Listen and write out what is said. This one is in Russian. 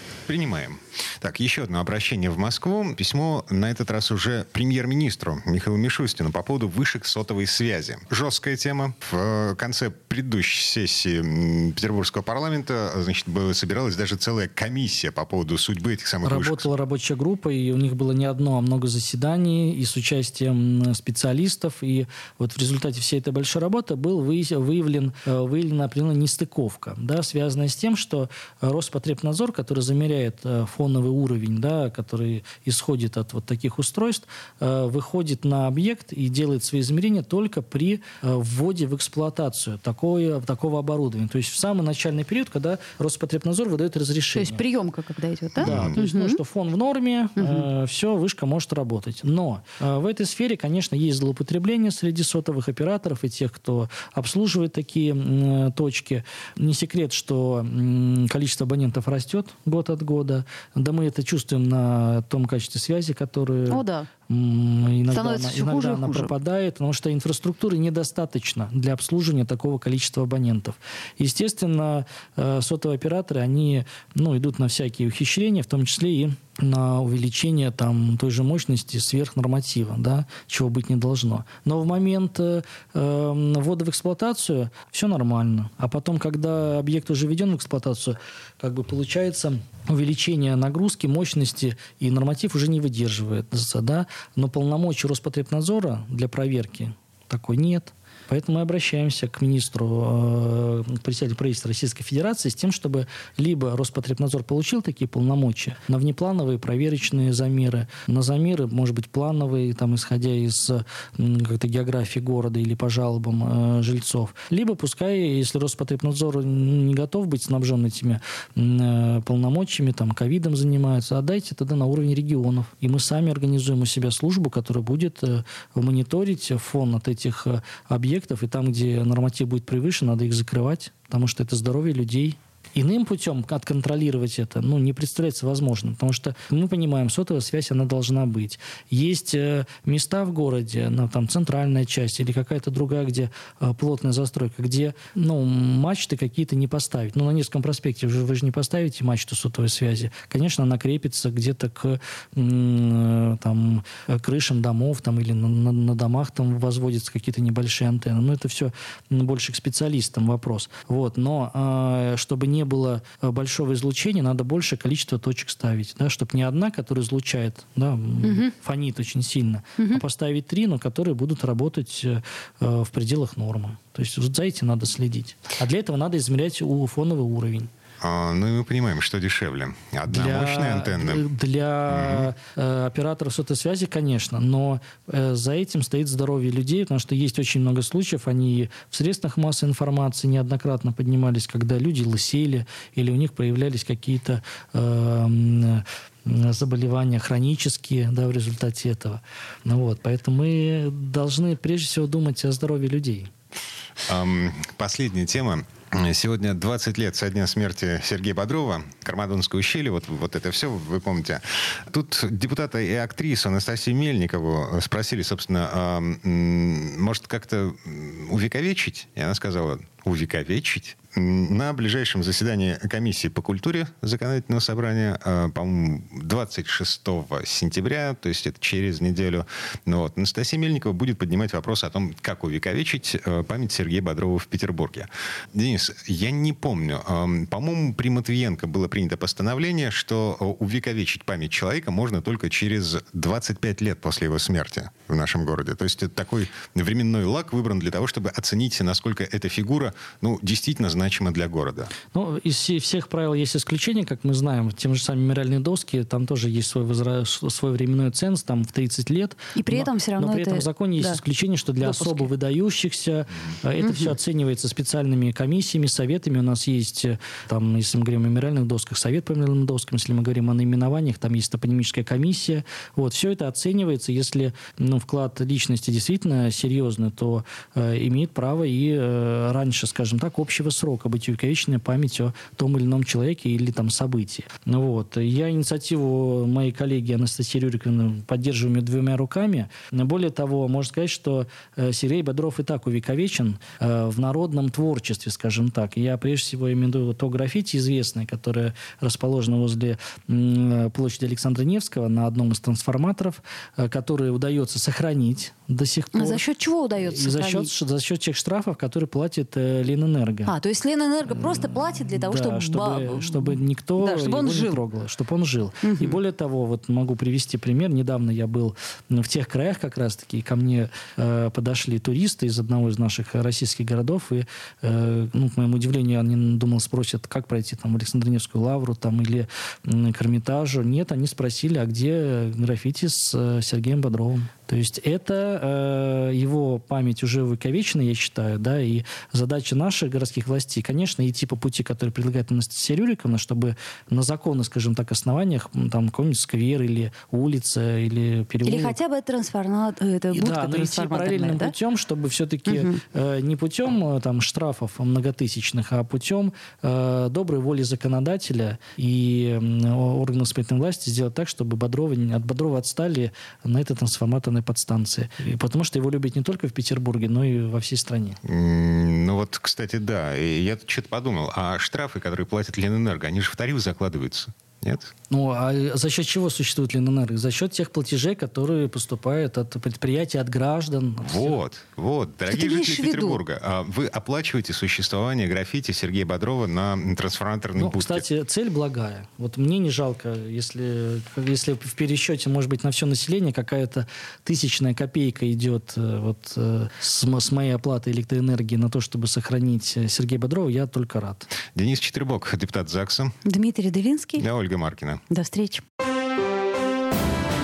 Принимаем. Так, еще одно обращение в Москву. Письмо на этот раз уже премьер-министру Михаилу Мишустину по поводу вышек сотовой связи. Жесткая тема. В конце предыдущей сессии Петербургского парламента значит, собиралась даже целая комиссия по поводу судьбы этих самых Работала вышек. рабочая группа, и у них было не одно, а много заседаний, и с участием специалистов, и вот в результате всей этой большой работы был выявлен, э, выявлена определенная нестыковка, да, связанная с тем, что Роспотребнадзор, который замеряет э, фоновый уровень, да, который исходит от вот таких устройств, э, выходит на объект и делает свои измерения только при вводе в эксплуатацию такое, такого оборудования. То есть в самый начальный период, когда Роспотребнадзор выдает разрешение. То есть приемка когда идет, да? Да, то есть, ну, что фон в норме, угу. э, все, вышка может работать. Но э, в этой сфере, конечно, есть злоупотребление потребления среди сотовых операторов и тех, кто обслуживает такие точки. Не секрет, что количество абонентов растет год от года. Да мы это чувствуем на том качестве связи, которое О, да. Иногда, Становится она, иногда хуже она хуже. пропадает, потому что инфраструктуры недостаточно для обслуживания такого количества абонентов. Естественно, э, сотовые операторы, они ну, идут на всякие ухищрения, в том числе и на увеличение там, той же мощности сверхнорматива, да, чего быть не должно. Но в момент э, эм, ввода в эксплуатацию все нормально. А потом, когда объект уже введен в эксплуатацию, как бы получается увеличение нагрузки, мощности, и норматив уже не выдерживает. Да? Но полномочий Роспотребнадзора для проверки такой нет. Поэтому мы обращаемся к министру, э, к председателю правительства Российской Федерации с тем, чтобы либо Роспотребнадзор получил такие полномочия на внеплановые проверочные замеры, на замеры, может быть, плановые, там, исходя из как-то географии города или по жалобам э, жильцов, либо пускай, если Роспотребнадзор не готов быть снабжен этими э, полномочиями, там, ковидом занимается, отдайте тогда на уровень регионов. И мы сами организуем у себя службу, которая будет э, мониторить фон от этих э, объектов, объектов, и там, где норматив будет превышен, надо их закрывать, потому что это здоровье людей, Иным путем отконтролировать это ну, не представляется возможным, потому что мы понимаем, сотовая связь, она должна быть. Есть э, места в городе, ну, там центральная часть или какая-то другая, где э, плотная застройка, где ну, мачты какие-то не поставить. Ну, на Невском проспекте вы, вы же не поставите мачту сотовой связи. Конечно, она крепится где-то к э, там, крышам домов там, или на, на, на домах там возводятся какие-то небольшие антенны. Но это все больше к специалистам вопрос. Вот. Но чтобы не было э, большого излучения, надо большее количество точек ставить, да, чтобы не одна, которая излучает, да, угу. фонит очень сильно, угу. а поставить три, но которые будут работать э, э, в пределах нормы. То есть вот за этим надо следить. А для этого надо измерять у фоновый уровень. А, ну и мы понимаем, что дешевле. Одна для, мощная антенна. Для угу. операторов сотовой связи, конечно, но э, за этим стоит здоровье людей, потому что есть очень много случаев, они в средствах массовой информации неоднократно поднимались, когда люди лысели или у них появлялись какие-то э, заболевания хронические да, в результате этого. Ну, вот, поэтому мы должны прежде всего думать о здоровье людей. Последняя тема. Сегодня 20 лет со дня смерти Сергея Бодрова, Кармадонское ущелье, вот, вот это все, вы помните. Тут депутата и актрису Анастасию Мельникову спросили, собственно, а, может как-то увековечить? И она сказала, увековечить? На ближайшем заседании комиссии по культуре законодательного собрания, а, по-моему, 26 сентября, то есть это через неделю, ну, вот, Анастасия Мельникова будет поднимать вопрос о том, как увековечить а, память Сергея Бодрова в Петербурге. Денис, я не помню, по-моему, при Матвиенко было принято постановление, что увековечить память человека можно только через 25 лет после его смерти в нашем городе. То есть это такой временной лак выбран для того, чтобы оценить, насколько эта фигура ну, действительно значимо для города? Ну, из всех правил есть исключения, как мы знаем. Тем же самыми мемориальные доски, там тоже есть свой, возра... свой временной ценз, там в 30 лет. И при этом но, все равно Но при это... этом в законе есть да. исключение, что для Допуски. особо выдающихся mm-hmm. это все оценивается специальными комиссиями, советами. У нас есть, э, там, если мы говорим о мемориальных досках, совет по мемориальным доскам, если мы говорим о наименованиях, там есть топонимическая комиссия. Вот, все это оценивается, если ну, вклад личности действительно серьезный, то э, имеет право и э, раньше, скажем так, общего срока быть увековеченной память о том или ином человеке или там событии. Ну вот. Я инициативу моей коллеги Анастасии Рюриковны поддерживаю двумя руками. Более того, можно сказать, что э, Сергей Бодров и так увековечен э, в народном творчестве, скажем так. Я прежде всего имею в виду то граффити известное, которое расположено возле площади Александра Невского на одном из трансформаторов, э, которое удается сохранить до сих пор. А за счет чего удается за счет, за счет тех штрафов, которые платит э, Ленэнерго. А, то есть Ленэнерго просто платит для того, да, чтобы... чтобы... Чтобы никто да, чтобы он жил. не трогал, чтобы он жил. Угу. И более того, вот могу привести пример. Недавно я был в тех краях как раз-таки, и ко мне э, подошли туристы из одного из наших российских городов, и, э, ну, к моему удивлению, они, думал, спросят, как пройти там в Александр-Невскую лавру там, или э, к Эрмитажу. Нет, они спросили, а где граффити с э, Сергеем Бодровым? То есть это э, его память уже увековечена, я считаю, да, и задача наших городских властей, конечно, идти по пути, который предлагает Анастасия Рюриковна, чтобы на законных, скажем так, основаниях, там, какой-нибудь сквер или улица, или переулок. Или хотя бы трансформат, это будка Да, но идти параллельным да? путем, чтобы все-таки угу. э, не путем э, там, штрафов многотысячных, а путем э, доброй воли законодателя и э, органов исполнительной власти сделать так, чтобы Бодрова, от Бодрова отстали на этой трансформаторной подстанции. И потому что его любят не только в Петербурге, но и во всей стране. Ну вот, кстати, да. Я что-то подумал, а штрафы, которые платят Ленэнерго, они же в тариф закладываются. Нет? Ну, а за счет чего существует Ленэнерго? За счет тех платежей, которые поступают от предприятий, от граждан. От вот, всех. вот. Дорогие жители Петербурга, а вы оплачиваете существование граффити Сергея Бодрова на трансформаторной ну, будке? Кстати, цель благая. Вот мне не жалко, если, если в пересчете, может быть, на все население какая-то тысячная копейка идет э, вот, э, с, с моей оплаты электроэнергии на то, чтобы сохранить э, Сергея Бодрова, я только рад. Денис Четвербок, депутат ЗАГСа. Дмитрий Делинский. Да, Ольга Маркина. До встречи.